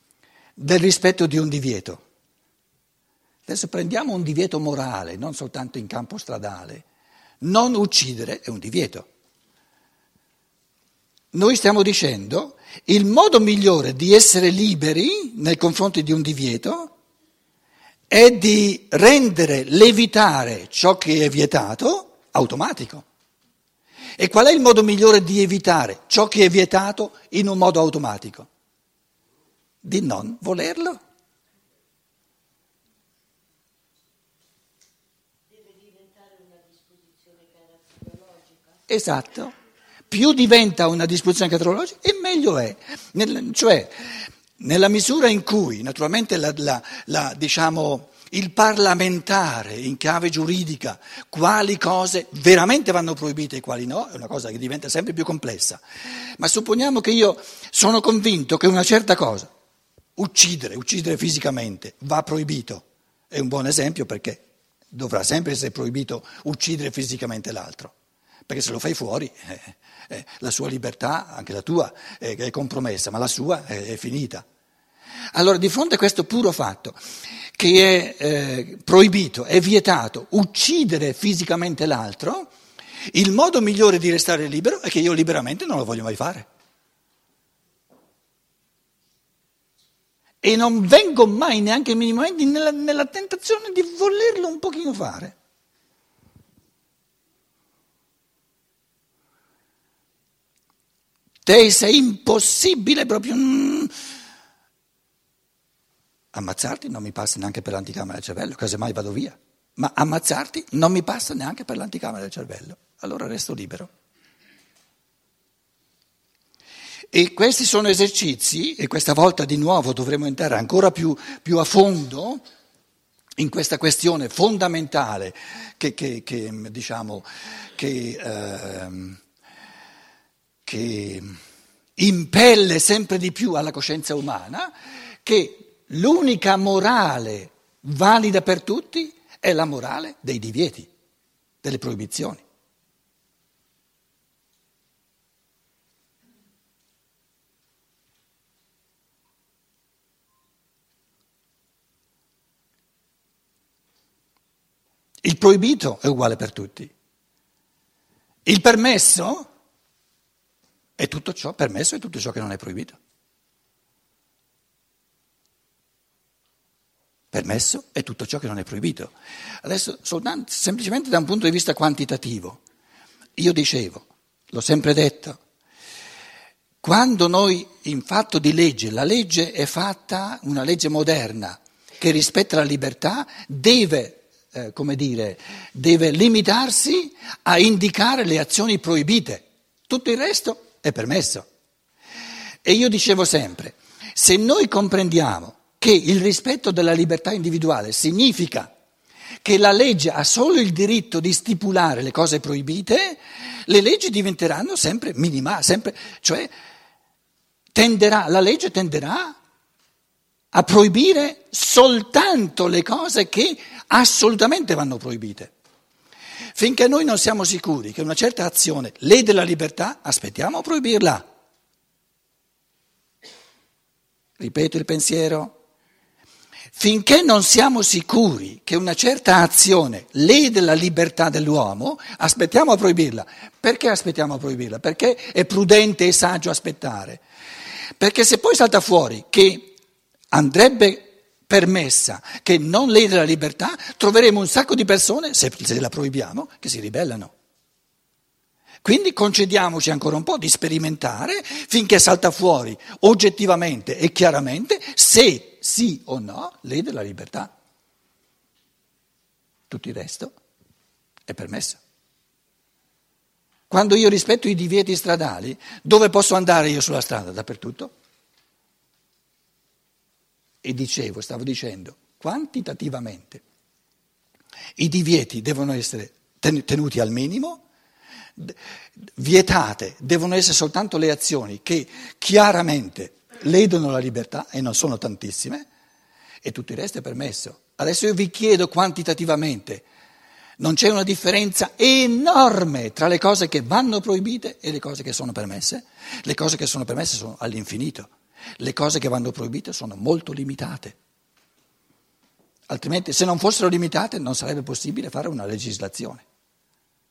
del rispetto di un divieto? Adesso prendiamo un divieto morale, non soltanto in campo stradale. Non uccidere è un divieto. Noi stiamo dicendo il modo migliore di essere liberi nei confronti di un divieto è di rendere l'evitare ciò che è vietato automatico. E qual è il modo migliore di evitare ciò che è vietato in un modo automatico? Di non volerlo. Esatto. Più diventa una disposizione caratterologica e meglio è. Nel, cioè, nella misura in cui, naturalmente, la, la, la, diciamo, il parlamentare in chiave giuridica quali cose veramente vanno proibite e quali no, è una cosa che diventa sempre più complessa. Ma supponiamo che io sono convinto che una certa cosa, uccidere, uccidere fisicamente, va proibito. È un buon esempio perché dovrà sempre essere proibito uccidere fisicamente l'altro. Perché se lo fai fuori, eh, eh, la sua libertà, anche la tua, eh, è compromessa, ma la sua è, è finita. Allora, di fronte a questo puro fatto, che è eh, proibito, è vietato uccidere fisicamente l'altro, il modo migliore di restare libero è che io liberamente non lo voglio mai fare. E non vengo mai neanche minimamente nella, nella tentazione di volerlo un pochino fare. Te sei impossibile proprio. Mm, Ammazzarti non mi passa neanche per l'anticamera del cervello, casomai vado via, ma ammazzarti non mi passa neanche per l'anticamera del cervello, allora resto libero. E questi sono esercizi, e questa volta di nuovo dovremo entrare ancora più, più a fondo in questa questione fondamentale che, che, che, diciamo, che, eh, che impelle sempre di più alla coscienza umana, che l'unica morale valida per tutti è la morale dei divieti, delle proibizioni. Il proibito è uguale per tutti. Il permesso è tutto ciò, permesso è tutto ciò che non è proibito. Permesso è tutto ciò che non è proibito. Adesso, soltanto, semplicemente da un punto di vista quantitativo, io dicevo, l'ho sempre detto, quando noi in fatto di legge, la legge è fatta, una legge moderna che rispetta la libertà, deve, eh, come dire, deve limitarsi a indicare le azioni proibite. Tutto il resto è permesso. E io dicevo sempre, se noi comprendiamo che il rispetto della libertà individuale significa che la legge ha solo il diritto di stipulare le cose proibite, le leggi diventeranno sempre minimali, sempre, cioè tenderà, la legge tenderà a proibire soltanto le cose che assolutamente vanno proibite. Finché noi non siamo sicuri che una certa azione lede la libertà, aspettiamo a proibirla. Ripeto il pensiero. Finché non siamo sicuri che una certa azione lede la libertà dell'uomo, aspettiamo a proibirla. Perché aspettiamo a proibirla? Perché è prudente e saggio aspettare. Perché se poi salta fuori che andrebbe permessa, che non lede la libertà, troveremo un sacco di persone, se, la proibiamo, che si ribellano. Quindi concediamoci ancora un po' di sperimentare finché salta fuori oggettivamente e chiaramente se sì o no, lede la libertà. Tutto il resto è permesso. Quando io rispetto i divieti stradali, dove posso andare io sulla strada? Dappertutto. E dicevo, stavo dicendo, quantitativamente i divieti devono essere tenuti al minimo, vietate devono essere soltanto le azioni che chiaramente ledono la libertà, e non sono tantissime, e tutto il resto è permesso. Adesso io vi chiedo quantitativamente, Non c'è una differenza enorme tra le cose che vanno proibite e le cose che sono permesse. Le cose che sono permesse sono all'infinito, le cose che vanno proibite sono molto limitate. Altrimenti, se non fossero limitate, non sarebbe possibile fare una legislazione.